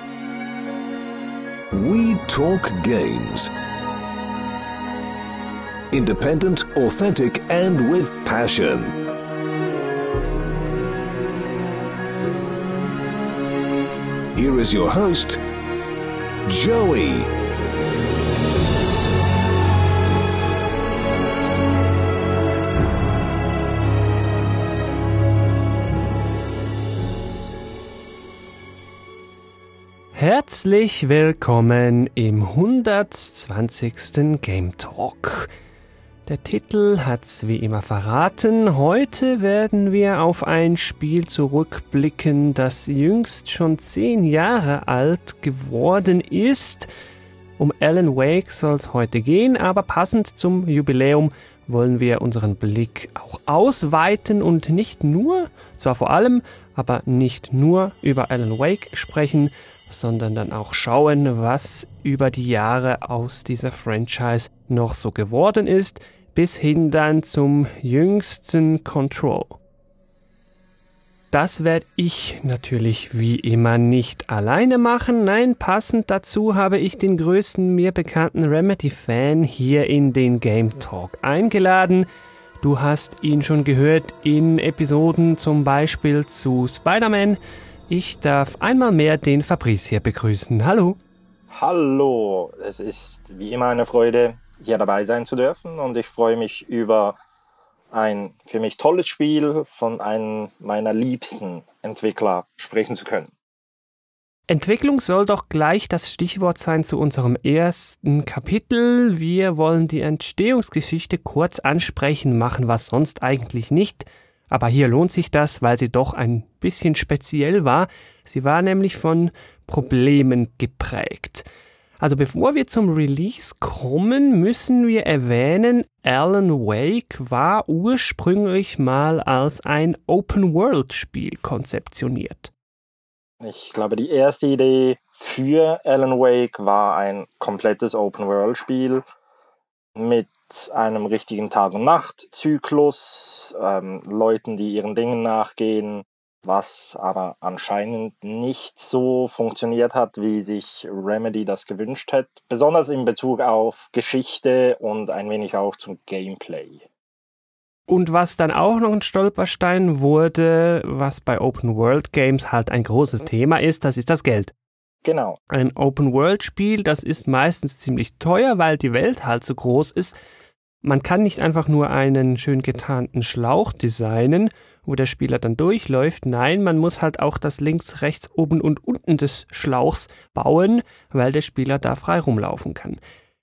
We talk games. Independent, authentic, and with passion. Here is your host, Joey. Herzlich willkommen im 120. Game Talk. Der Titel hat's wie immer verraten. Heute werden wir auf ein Spiel zurückblicken, das jüngst schon zehn Jahre alt geworden ist. Um Alan Wake soll es heute gehen, aber passend zum Jubiläum wollen wir unseren Blick auch ausweiten und nicht nur, zwar vor allem, aber nicht nur über Alan Wake sprechen, sondern dann auch schauen, was über die Jahre aus dieser Franchise noch so geworden ist, bis hin dann zum jüngsten Control. Das werde ich natürlich wie immer nicht alleine machen. Nein, passend dazu habe ich den größten mir bekannten Remedy-Fan hier in den Game Talk eingeladen. Du hast ihn schon gehört in Episoden zum Beispiel zu Spider-Man, ich darf einmal mehr den Fabrice hier begrüßen. Hallo. Hallo, es ist wie immer eine Freude, hier dabei sein zu dürfen und ich freue mich über ein für mich tolles Spiel von einem meiner liebsten Entwickler sprechen zu können. Entwicklung soll doch gleich das Stichwort sein zu unserem ersten Kapitel. Wir wollen die Entstehungsgeschichte kurz ansprechen, machen was sonst eigentlich nicht. Aber hier lohnt sich das, weil sie doch ein bisschen speziell war. Sie war nämlich von Problemen geprägt. Also bevor wir zum Release kommen, müssen wir erwähnen, Alan Wake war ursprünglich mal als ein Open-World-Spiel konzeptioniert. Ich glaube, die erste Idee für Alan Wake war ein komplettes Open-World-Spiel mit einem richtigen Tag- und Nacht-Zyklus, ähm, Leuten, die ihren Dingen nachgehen, was aber anscheinend nicht so funktioniert hat, wie sich Remedy das gewünscht hat, besonders in Bezug auf Geschichte und ein wenig auch zum Gameplay. Und was dann auch noch ein Stolperstein wurde, was bei Open World Games halt ein großes Thema ist, das ist das Geld. Genau. Ein Open-World-Spiel, das ist meistens ziemlich teuer, weil die Welt halt so groß ist. Man kann nicht einfach nur einen schön getarnten Schlauch designen, wo der Spieler dann durchläuft. Nein, man muss halt auch das links, rechts, oben und unten des Schlauchs bauen, weil der Spieler da frei rumlaufen kann.